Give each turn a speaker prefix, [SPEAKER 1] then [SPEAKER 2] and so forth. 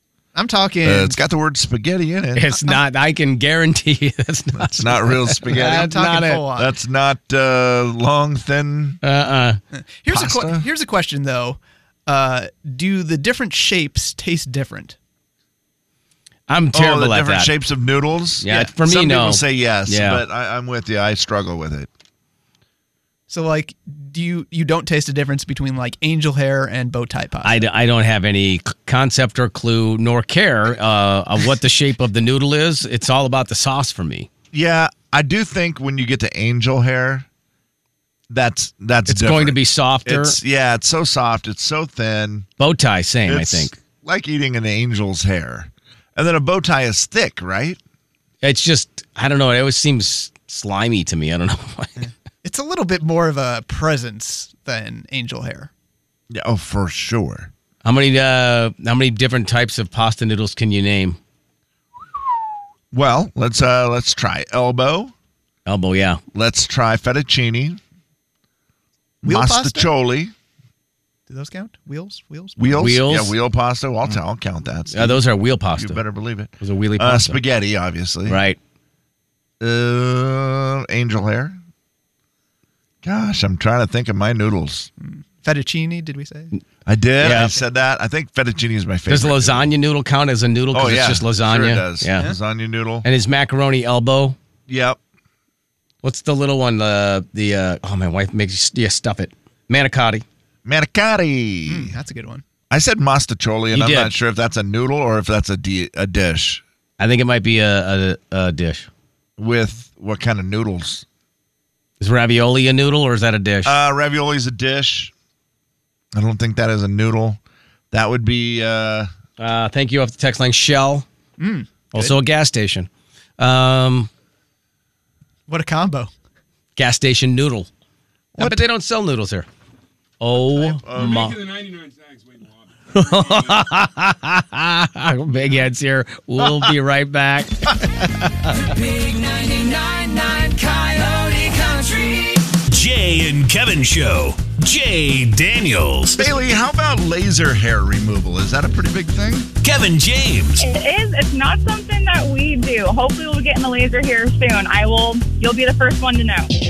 [SPEAKER 1] I'm talking.
[SPEAKER 2] Uh, it's got the word spaghetti in it.
[SPEAKER 3] It's not. I can guarantee you that's not.
[SPEAKER 2] It's not real
[SPEAKER 1] I'm
[SPEAKER 2] spaghetti.
[SPEAKER 3] That's not
[SPEAKER 1] talking
[SPEAKER 3] it.
[SPEAKER 1] full on.
[SPEAKER 2] That's not uh, long, thin.
[SPEAKER 3] Uh uh
[SPEAKER 1] Here's a
[SPEAKER 2] Pasta?
[SPEAKER 1] que- here's a question though. Uh, do the different shapes taste different?
[SPEAKER 3] I'm
[SPEAKER 2] oh,
[SPEAKER 3] terrible
[SPEAKER 2] the
[SPEAKER 3] at
[SPEAKER 2] different
[SPEAKER 3] that.
[SPEAKER 2] shapes of noodles.
[SPEAKER 3] Yeah, for me,
[SPEAKER 2] Some
[SPEAKER 3] no.
[SPEAKER 2] people say yes,
[SPEAKER 3] Yeah.
[SPEAKER 2] but I, I'm with you. I struggle with it.
[SPEAKER 1] So like, do you you don't taste a difference between like angel hair and bow tie pie?
[SPEAKER 3] I, d- I don't have any c- concept or clue nor care uh, of what the shape of the noodle is. It's all about the sauce for me.
[SPEAKER 2] Yeah, I do think when you get to angel hair, that's that's
[SPEAKER 3] It's going to
[SPEAKER 2] different.
[SPEAKER 3] be softer.
[SPEAKER 2] It's yeah, it's so soft, it's so thin.
[SPEAKER 3] Bow tie, same, I
[SPEAKER 2] It's
[SPEAKER 3] think.
[SPEAKER 2] like eating an angel's hair, and then a bow tie is thick, right?
[SPEAKER 3] It's just, I don't know. It always seems slimy to me. I don't know why.
[SPEAKER 1] it's a little bit more of a presence than angel hair.
[SPEAKER 2] Yeah, oh for sure.
[SPEAKER 3] How many uh, how many different types of pasta noodles can you name?
[SPEAKER 2] Well, let's uh let's try elbow.
[SPEAKER 3] Elbow, yeah.
[SPEAKER 2] Let's try fettuccine,
[SPEAKER 1] Wheel pasta?
[SPEAKER 2] masticholi,
[SPEAKER 1] Do those count? Wheels, wheels.
[SPEAKER 2] wheels,
[SPEAKER 3] Wheels?
[SPEAKER 2] yeah, wheel pasta. I'll, tell, I'll count that.
[SPEAKER 3] Uh, those are wheel
[SPEAKER 2] You
[SPEAKER 3] pasta.
[SPEAKER 2] better believe it.
[SPEAKER 3] Those are wheelie
[SPEAKER 2] Uh,
[SPEAKER 3] pasta.
[SPEAKER 2] spaghetti, obviously.
[SPEAKER 3] right.
[SPEAKER 2] Uh, angel hair. Gosh, I'm trying to think of my noodles.
[SPEAKER 1] Fettuccine? Did we say?
[SPEAKER 2] I did.
[SPEAKER 3] Yeah.
[SPEAKER 2] I said that. I think fettuccine is my favorite.
[SPEAKER 3] Does lasagna noodle count as a noodle?
[SPEAKER 2] Oh
[SPEAKER 3] Because
[SPEAKER 2] yeah,
[SPEAKER 3] it's just
[SPEAKER 2] Sure
[SPEAKER 3] lasagna.
[SPEAKER 2] it does.
[SPEAKER 3] Yeah.
[SPEAKER 2] lasagna noodle.
[SPEAKER 3] And is macaroni elbow?
[SPEAKER 2] Yep.
[SPEAKER 3] What's the little one? Uh, the uh, oh, my wife makes yeah, stuff it. Manicotti. Mm.
[SPEAKER 2] Manicotti.
[SPEAKER 1] Hmm, that's a good one.
[SPEAKER 2] I said masticholi, and
[SPEAKER 3] You
[SPEAKER 2] I'm
[SPEAKER 3] did.
[SPEAKER 2] not sure if that's a noodle or if that's a, di- a dish
[SPEAKER 3] I think it might be a, a, a dish.
[SPEAKER 2] with what kind of noodles.
[SPEAKER 3] Is ravioli a noodle or is that a dish?
[SPEAKER 2] Uh, ravioli is a dish. I don't think that is a noodle. That would be. Uh, Mm,
[SPEAKER 3] Uh, thank you off the text line. Shell. also a gas station. Um,
[SPEAKER 1] What a combo.
[SPEAKER 3] gas station noodle. I bet they don't sell noodles here. Oh my!
[SPEAKER 4] Making the 99 snags wait in the lobby.
[SPEAKER 3] Big heads here. We'll be right back.
[SPEAKER 5] Big 99.9 Coyote Country.
[SPEAKER 6] Jay and Kevin Show. Jay Daniels.
[SPEAKER 2] Bailey, how about laser hair removal? Is that a pretty big thing?
[SPEAKER 6] Kevin James.
[SPEAKER 7] It is. It's not something that we do. Hopefully, we'll get in the laser here soon. I will. You'll be the first one to know.